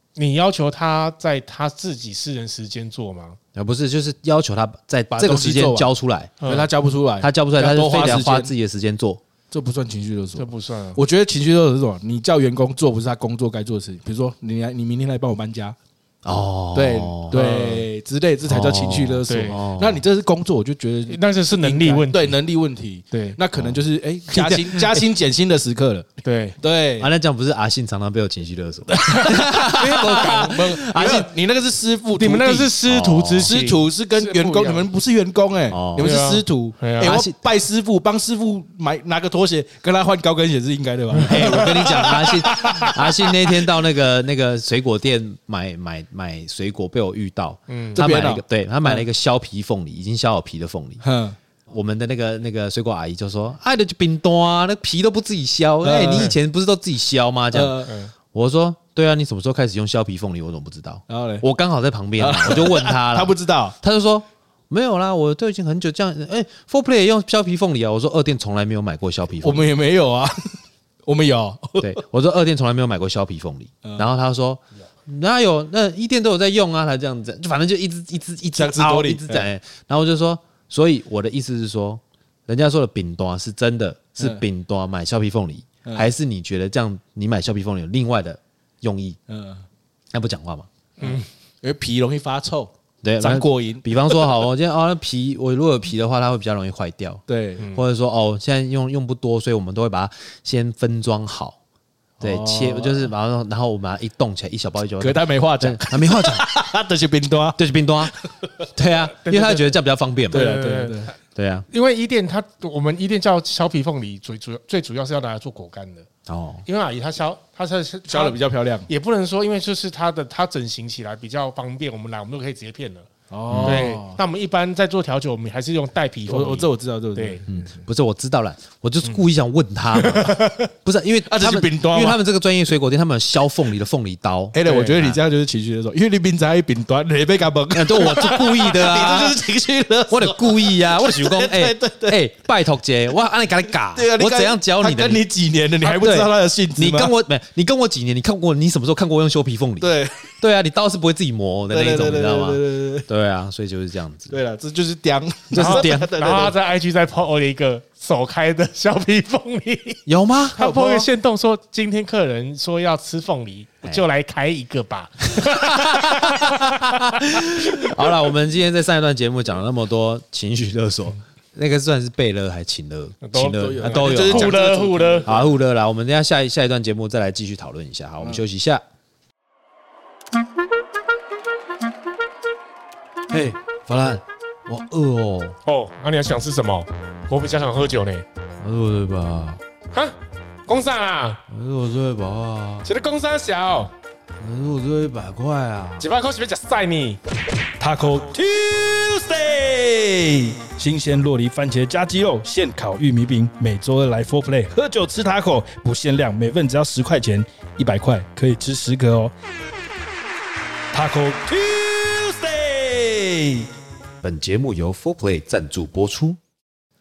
你要求他在他自己私人时间做吗？而不是就是要求他在把这个东西时间做完交出来，可是他交不出来，他交不出来，要他多就非花得哎要时花间自己的时间做。这不算情绪勒这索。不算啊。我觉得情绪勒索是什么？你叫员工做不是他工作该做的事情，比如说你来，你明天来帮我搬家，哦，对对之类，这才叫情绪勒索哦对。哦那你这是工作，我就觉得但是是能力问题。对能力问题，对那可能就是哎加薪加薪减薪的时刻了。对，对啊，，那这样不是阿信常常被我情绪勒索？而且你那个是师傅， 你们那个徒弟是师徒之情师，徒是跟员是不一工，样你们不是员工哎、哦你们是师徒。对啊哎、对啊阿信我拜师傅，帮师傅买拿个拖鞋，跟他换高跟鞋是应该的吧？ 哎、我跟你讲，阿 信，阿信那天到那个那个水果店买买买水果，被我遇到。嗯他买了一这边个，哦对他买了一个削皮凤梨，已经削好皮的凤梨。哼，我们的那个那个水果阿姨就说：“哎，那就冰冻啊，那皮都不自己削。呃哎、你以前不是都自己削吗？”这样，呃，嗯我说：“对啊，你什么时候开始用削皮凤梨？我怎么不知道？然 后嘞，我刚好在旁边嘛，我就问他了。啊他不知道，他就说没有啦，我都已经很久这样。哎、f o r Play 也用削皮凤梨啊。我说二店从来没有买过削皮我凤梨。们也没有啊， 我们嗯有，对，我说二店从来没有买过削皮凤梨。然后他说哪有？那一店都有在用啊。他这样子，就反正就一直一直一直讲之凹多理嗯一直讲。然后我就说，所以我的意思是说，人家说的饼端是真的是嗯饼端买削皮凤梨，嗯还是你觉得这样你买橡皮风铃有另外的用意？嗯，那不讲话嘛？因为皮容易发臭，对，张过瘾，比方说，好，我今天哦，那皮我如果有皮的话，它会比较容易坏掉，对，或者说哦，现在用用不多，所以我们都会把它先分装好，对，哦切就是然后然后我们把它一冻起来，一小包一小包可，他没话对 讲，啊，没话讲，他的是冰多啊。就是冰冻啊， 对啊，因为他觉得这样比较方便嘛对，啊了，对了，对了，对啊，因为伊甸它我们伊甸叫削皮凤梨，最主要最主要是要拿来做果干的，哦，因为阿姨她削她是削的比较。较漂亮也不能说，因为就是它的它整形起来比较方便，我们来我们都可以直接片了。哦对对，，那我们一般在做调酒，我们还是用带皮凤梨。我我这我知道，这我知道对，嗯，不是，我知道了，我就是故意想问他 嘛，不是因为嗯啊这他是们，冰冻啊因为他们这个专业水果店，他们有削凤梨的凤梨刀，哎，对，我觉得你这样就是情绪勒索，因为你冰在一饼端，你被干崩，哎， 对，我是故意的啊， 你这就是情绪勒索。 我得故意 啊，我想讲，哎哎，拜托姐，我按你给他嘎对啊，，你我看怎样教你他的？跟你几年了，你还不啊对知道他的性质你吗跟我没，你跟我几年？你看过你什么时候看过我用修皮凤梨？对对啊，你刀是不会自己磨的那一种，你知道吗对？对对对对啊，所以就是这样子。对了，这就是刁，这是刁对对对然后他对在 IG 在 PO 了一个手开的削皮凤 梨，有吗？ 他有 po 啊 PO 一个限动说，今天客人说要吃凤梨，我哎就来开一个 吧。好了，我们今天在上一段节目讲了那么多情绪勒索，那个算是被勒还情勒？都情都有勒啊都就有是。互讲这个勒主题互勒。好，互勒啦，我们等一下下一下一段节目再来继续讨论一下。好，我们休息一下。嘿，法兰，我饿哦，哦，那、你还想吃什么？我比较想喝酒呢。我说对吧？哈，工商啊，我说我这一百啊，写的工商小，我说我这一百块啊。几百块是不是假晒你？ Taco Tuesday，新鲜洛梨番茄加鸡肉，现烤玉米饼，每周二来 Four Play 喝酒吃 Taco，不限量，每份只要十块钱，一百块可以吃十个哦。Taco Tuesday，本节目由 Four Play 赞助播出。